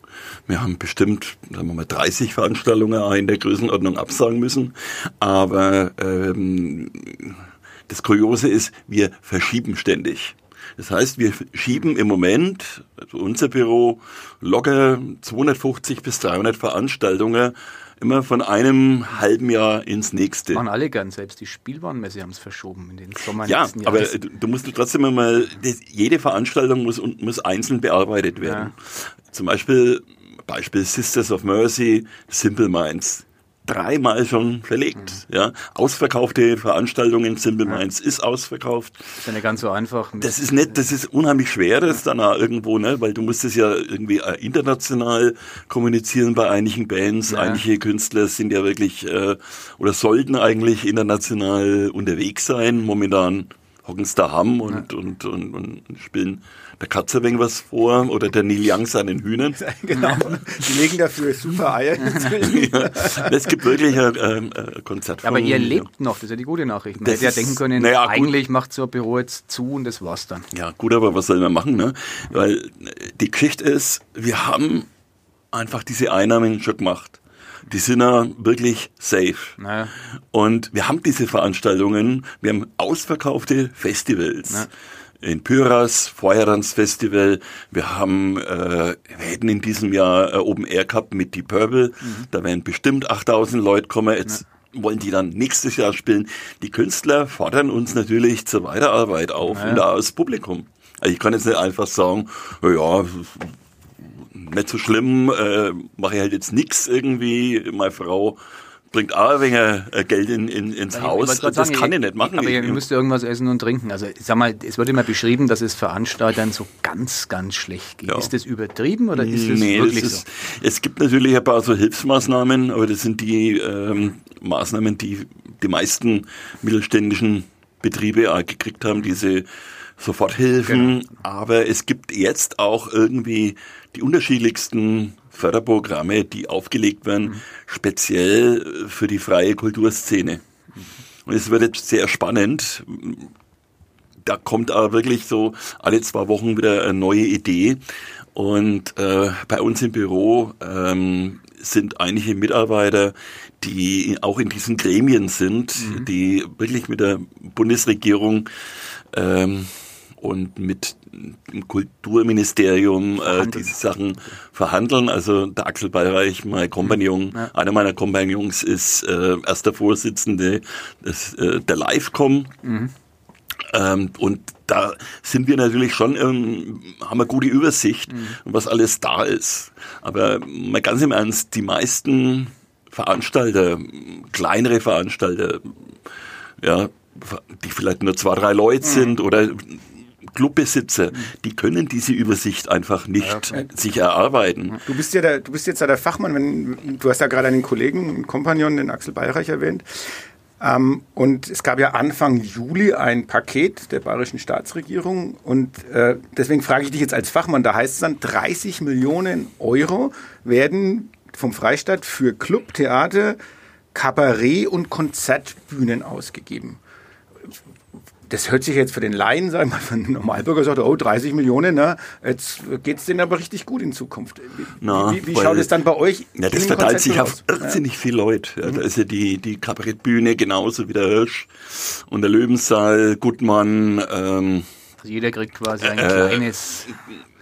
Wir haben bestimmt, sagen wir mal, 30 Veranstaltungen in der Größenordnung absagen müssen. Aber ähm, das Kuriose ist, wir verschieben ständig. Das heißt, wir schieben im Moment, also unser Büro, locker 250 bis 300 Veranstaltungen immer von einem halben Jahr ins nächste. Machen alle gern, selbst die Spielwarenmesse haben es verschoben in den Sommer Ja, aber du, du musst trotzdem einmal, jede Veranstaltung muss, muss einzeln bearbeitet werden. Ja. Zum Beispiel, Beispiel Sisters of Mercy, Simple Minds dreimal schon verlegt. Mhm. Ja, ausverkaufte Veranstaltungen, Simple ja. Minds ist ausverkauft. Das ist ja nicht ganz so einfach. Das ist nicht, das ist unheimlich schwer, das dann auch irgendwo, ne, weil du musst es ja irgendwie äh, international kommunizieren bei einigen Bands. Ja. Einige Künstler sind ja wirklich äh, oder sollten eigentlich international unterwegs sein. Momentan hocken sie da haben und, ja. und, und, und, spielen der Katze wegen was vor oder der Neil Young seinen Hühnern. genau, die legen dafür super Eier. ja, es gibt wirklich ein, ein Konzert ja, Aber ihr lebt noch, das ist ja die gute Nachricht. Man das hätte ja denken können, naja, eigentlich macht so ein Büro jetzt zu und das war's dann. Ja, gut, aber was soll man machen? Ne? Weil die Geschichte ist, wir haben einfach diese Einnahmen schon gemacht die sind ja wirklich safe. Naja. Und wir haben diese Veranstaltungen, wir haben ausverkaufte Festivals. Naja in Pyras, Feuerlands Festival. Wir haben, äh, wir hätten in diesem Jahr äh, Open Air gehabt mit Deep Purple. Mhm. Da werden bestimmt 8000 Leute kommen. Jetzt ja. wollen die dann nächstes Jahr spielen. Die Künstler fordern uns natürlich zur Weiterarbeit auf ja. und da als Publikum. Also ich kann jetzt nicht einfach sagen, ja, nicht so schlimm, äh, mache ich halt jetzt nichts irgendwie. Meine Frau bringt auch ein wenig äh, Geld in, in, ins Haus. Das sagen, kann ich nicht machen. Aber ihr müsst irgendwas essen und trinken. Also ich sag mal, es wird immer beschrieben, dass es Veranstaltern so ganz, ganz schlecht geht. Ja. Ist das übertrieben oder ist das nee, wirklich ist, so? Es gibt natürlich ein paar so Hilfsmaßnahmen, aber das sind die ähm, Maßnahmen, die die meisten mittelständischen Betriebe auch gekriegt haben, diese Soforthilfen. Genau. Aber es gibt jetzt auch irgendwie die unterschiedlichsten Förderprogramme, die aufgelegt werden, mhm. speziell für die freie Kulturszene. Mhm. Und es wird jetzt sehr spannend. Da kommt aber wirklich so alle zwei Wochen wieder eine neue Idee. Und äh, bei uns im Büro ähm, sind einige Mitarbeiter, die auch in diesen Gremien sind, mhm. die wirklich mit der Bundesregierung ähm, und mit dem Kulturministerium äh, diese Sachen verhandeln. Also der Axel Bayreich, mein Kompagnon, ja. einer meiner Kompagnons ist äh, erster Vorsitzende des, äh, der Livecom. Mhm. Ähm, und da sind wir natürlich schon, ähm, haben eine gute Übersicht, mhm. was alles da ist. Aber mal ganz im Ernst, die meisten Veranstalter, kleinere Veranstalter, ja, die vielleicht nur zwei, drei Leute mhm. sind oder Clubbesitzer, die können diese Übersicht einfach nicht ja, sich erarbeiten. Du bist ja der, du bist jetzt ja der Fachmann, wenn, du hast ja gerade einen Kollegen, einen Kompagnon, den Axel Bayreich erwähnt. Ähm, und es gab ja Anfang Juli ein Paket der bayerischen Staatsregierung. Und äh, deswegen frage ich dich jetzt als Fachmann, da heißt es dann, 30 Millionen Euro werden vom Freistaat für Club, Theater, Kabarett und Konzertbühnen ausgegeben das hört sich jetzt für den Laien, sagen wir mal, für den Normalbürger sagt, oh, 30 Millionen, ne? jetzt geht es denen aber richtig gut in Zukunft. Wie, Na, wie, wie schaut es dann bei euch? Ja, das verteilt sich auf irrsinnig ja. viele Leute. Ja, mhm. Da ist ja die, die Kabarettbühne genauso wie der Hirsch und der Löwensaal, Gutmann. Ähm, also jeder kriegt quasi ein äh, kleines